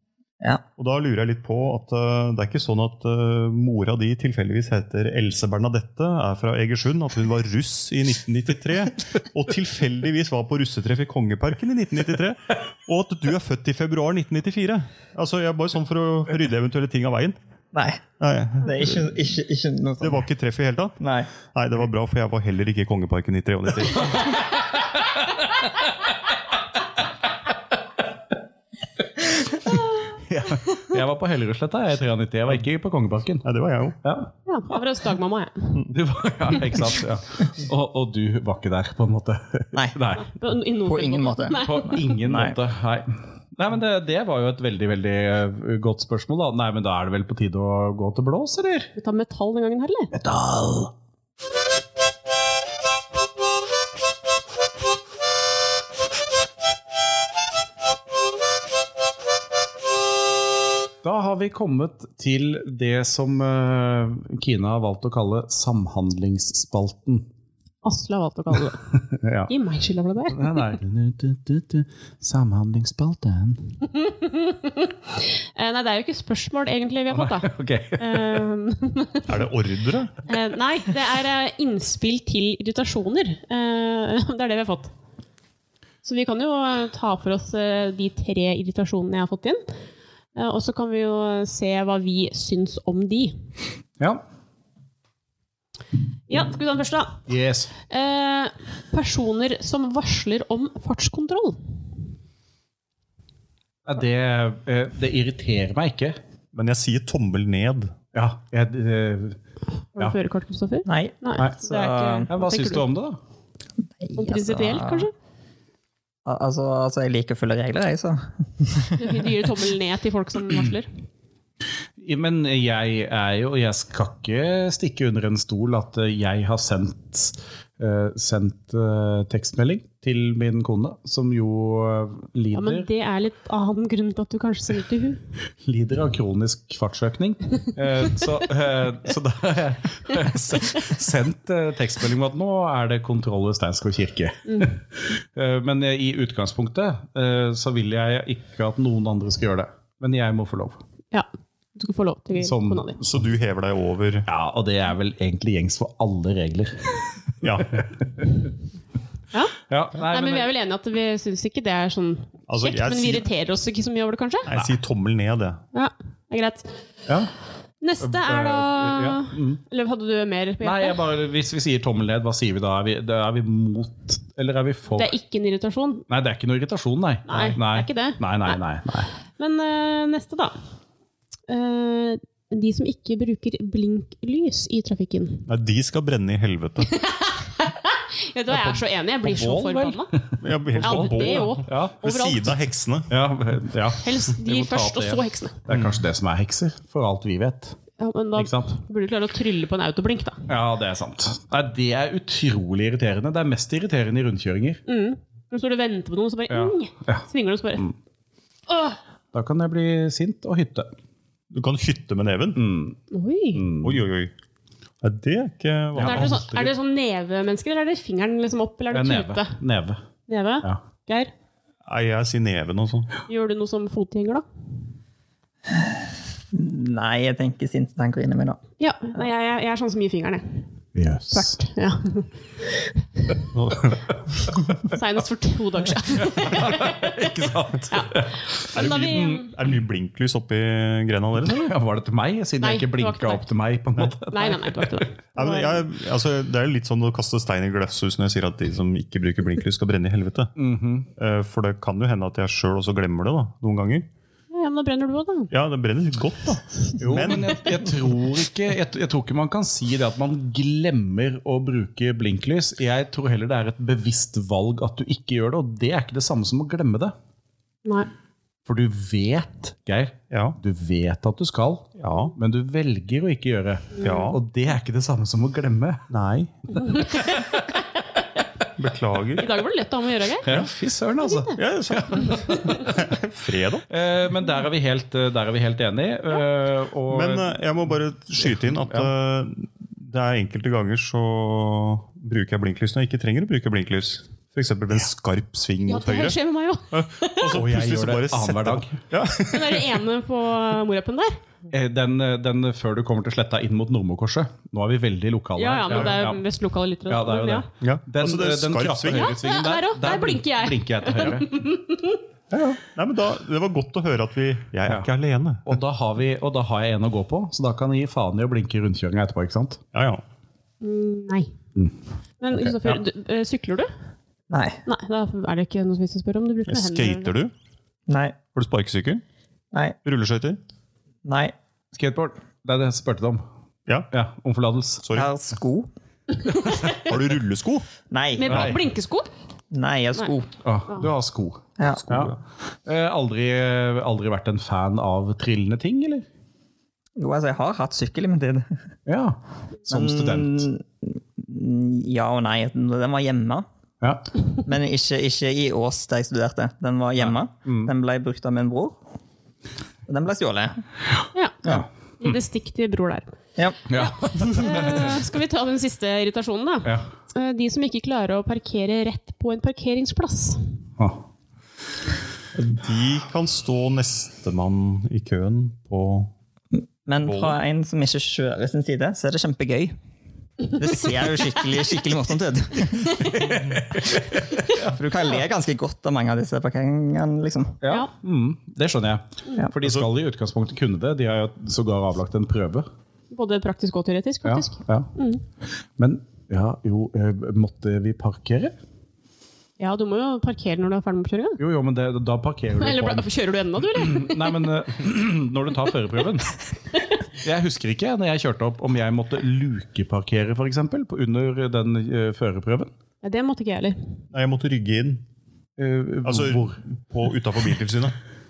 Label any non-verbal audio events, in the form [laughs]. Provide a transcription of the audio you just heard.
Ja. Og da lurer jeg litt på at eh, det er ikke sånn at eh, mora di tilfeldigvis heter Else Bernadette, er fra Egersund, at hun var russ i 1993, og tilfeldigvis var på russetreff i Kongeparken i 1993, og at du er født i februar 1994. Altså, jeg er Bare sånn for å rydde eventuelle ting av veien. Nei, Nei, det er ikke, ikke, ikke noe det sånt. var ikke treff i hele tatt. Nei. Nei, det var bra, for jeg var heller ikke i Kongeparken i 93. Jeg var på Hellerudsletta jeg, i 93. Jeg var ikke på Kongeparken. Nei, det var jeg jo. Ja. Ja, jeg var hos dagmamma, jeg. Du var, ja, ikke sant? Ja. Og, og du var ikke der, på en måte. Nei. Nei, På, i noen På ingen måte. Nei. på ingen Nei. måte. Nei. Nei, men det, det var jo et veldig veldig eh, godt spørsmål. da. Nei, men Da er det vel på tide å gå til blås, eller? Vi tar metall den gangen her, eller? Da har vi kommet til det som eh, Kina har valgt å kalle samhandlingsspalten. Asle har valgt å kalle det Ja. Gi meg skylda for det der. Nei, nei. Du, du, du, du. Samhandlingsspalten. Eh, Nei, det er jo ikke spørsmål egentlig vi har fått, da. [laughs] Ok. Eh, Er det ordre? eh, Nei, det er eh, innspill til irritasjoner. Eh, Det er det vi har fått. Så vi kan jo eh, ta for oss eh, de tre irritasjonene jeg har fått inn. Eh, Og så kan vi jo se hva vi syns om de. Ja. Ja, skal vi ta den første, da? Yes. Eh, Personer som varsler om fartskontroll. Ja, Det, eh, det irriterer meg ikke. Men jeg sier tommel ned. Ja, jeg, eh, Har du Ja. førerkort, Kristoffer? Nei. Nei, Nei, så det er ikke, men Hva syns du om det, da? Sånn prinsipielt, kanskje? Al- Altså, altså, jeg liker å følge regler, jeg, så. Du gir tommel ned til folk som varsler. Ja, Men jeg er jo Jeg skal ikke stikke under en stol at eh, jeg har sendt eh, sendt eh, tekstmelding til min kone, som jo eh, Ja, lider, men det er litt annen grunn til at du kanskje sender til hun. lider av kronisk [laughs] fartsøkning. Eh, så, eh, så da har jeg eh, se- sendt eh, tekstmelding om at nå er det kontroll ved Steinskog kirke. Mm. [laughs] Eh, men eh, i utgangspunktet eh, så vil jeg ikke at noen andre skal gjøre det. Men jeg må få lov. Ja. Du skal få lov til Som- kona di. Så du hever deg over Ja, og det er vel egentlig gjengs for alle regler. Ja. Ja? Ja, [laughs] Nei, men vi er vel enige at vi syns ikke det er sånn Altså, kjekt, jeg men vi sier- irriterer oss ikke så mye over det, kanskje? Jeg sier tommel ned, jeg. Ja, det er greit. Ja. Neste Eh, er da Mm. Eller hadde du mer på Nei, jeg hjertet? bare, hvis vi sier tommel ned, hva sier vi da? Er vi, da er vi mot, eller er vi for? Det er ikke en irritasjon. Nei, det er ikke noe irritasjon, nei. Nei, det er ikke det. Nei, nei, nei. nei. Men eh, neste, da. Eh, de som ikke bruker blinklys i trafikken. Nei, de skal brenne i helvete. Vet du hva, Jeg er så enig. Jeg blir så På bål, vel? forbanna. Jeg blir helt Ja, på det bål. òg. Ja, Ved siden av heksene. ja, ja. Helst Vi de må ta først, opp og det så igjen. heksene. Det er kanskje det som er hekser, for alt vi vet. Ja, men da Ikke sant? burde du klare å trylle på en autoblink, da. Ja, det er sant. Nei, det er utrolig irriterende. Det er mest irriterende i rundkjøringer. Mm. Når du står og venter på noen, så bare Ja. mm, Ja. svinger du og så bare Åh! Da kan jeg bli sint og hytte. Du kan hytte med neven. Oi! Oi, oi, oi. Nei, det er ikke Men vanlig. Er dere sånn, er dere sånn nevemennesker, eller er det fingeren liksom opp, eller Det er er det neve. tute? Neve. Neve? Ja. Geir, Nei, jeg sier neven og sånn. gjør du noe som fotgjenger, da? Nei, jeg tenker sinte tanker inni meg nå. Ja, Nei, jeg, jeg er sånn som gir fingeren, jeg. Yes. Tvert. Ja. Senest for to dager siden. Ikke sant? [laughs] Er det da mye, vi- er det mye blinklys oppi grena deres? eller? Ja, var det til meg, siden Nei, jeg ikke det var ikke blinka deg. opp til meg? på en måte? Nei, nei, nei, det var ikke det. Nei, men jeg, altså, det er jo litt sånn å kaste stein i glasshus når jeg sier at de som ikke bruker blinklys, skal brenne i helvete. Eh, For det kan jo hende at jeg sjøl også glemmer det da, noen ganger. Ja, men da brenner du òg, da. Ja, det brenner godt, da. [laughs] Jo, men, jeg, jeg, tror ikke, jeg, jeg tror ikke man kan si det at man glemmer å bruke blinklys. Jeg tror heller det er et bevisst valg at du ikke gjør det, og det er ikke det samme som å glemme det. Nei. For du vet, Geir, Ja. du vet at du skal, ja. men du velger å ikke gjøre. Ja. Og det er ikke det samme som å glemme. Nei. Beklager. I dag var det lett å ha med å gjøre, Ja, Geir. fy søren, altså. Ja, så. [laughs] Fredag. Eh, men der er vi helt, eh, der er vi helt enige. eh, og, Men eh, jeg må bare skyte inn at eh, det er enkelte ganger så bruker jeg blinklys når jeg ikke trenger å bruke blinklys. F.eks. ved en skarp sving Ja, mot det høyre. her skjer med meg òg. Og så og jeg plutselig så gjør bare det annenhver setter dag. jeg Ja. Den der ene på morappen der. Eh, Den, den før du kommer til sletta inn mot Nordmokorset. Nå er vi veldig lokale. Ja, ja, men her. det er ja. jo mest lokale lyttere. Ja, det er jo det. Ja. Den, eh, altså, det er den skarp krasse sving. høyresvingen Ja, der, der også. Der blinker jeg. blinker jeg til [laughs] høyre. Nei, men da, det var godt å høre at vi Jeg er Ja. ikke alene. Og da, har vi, og da har jeg en å gå på, så da kan jeg gi faen i å blinke i rundkjøringa etterpå. ikke sant? Ja, ja. Mm, Nei. Men Kristoffer, ja. du- eh, sykler du? Nei. Nei, da er det ikke noe vits å spørre om. Du bruker Skater du? Nei. Har du sparkesykkel? Nei. Rulleskøyter? Nei. Skateboard. Det er det jeg spurte deg om. Ja. Ja, Om forlatelse. Sorry. Jeg har sko. Har du rullesko? Nei. Med bl- blinkesko? Nei, jeg har sko. Å, Ah. du har sko. Ja. Ja. Eh, aldri, aldri vært en fan av trillende ting, eller? Jo, altså, jeg har hatt sykkel i min tid. Ja. Som student. Mm, Ja og nei. Den var hjemme. Ja. Men ikke, ikke i Ås, der jeg studerte. Den var hjemme. Den ble brukt av min bror. Og den ble stjålet. Ja. Ja. Lite stikk til bror der. Ja. ja. [laughs] Eh, skal vi ta den siste irritasjonen, da? ja. Eh, de som ikke klarer å parkere rett på en parkeringsplass. Å. De kan stå nestemann i køen på Men fra en som ikke kjører sin side, så er det kjempegøy. Det ser jo skikkelig, skikkelig morsomt ut. For du kan le ganske godt av mange av disse parkeringene, liksom. Ja, Ja. Mm, det skjønner jeg. Ja. For de skal i utgangspunktet kunne det. De har jo sågar avlagt en prøve. Både praktisk og teoretisk, Ja, faktisk. ja. Men ja, jo, eh, måtte vi parkere? Ja, du må jo parkere når du er ferdig med oppkjøringa. Jo, jo, men det, da parkerer du [laughs] Eller på ble- en kjører du ennå, du, eller? Nei, men eh, [clears throat] når du tar førerprøven Jeg husker ikke når jeg kjørte opp om jeg måtte lukeparkere, f.eks., under den eh, førerprøven. Nei, det måtte ikke jeg heller. Nei, jeg måtte rygge inn. Eh, Altså hvor? på utafor Biltilsynet.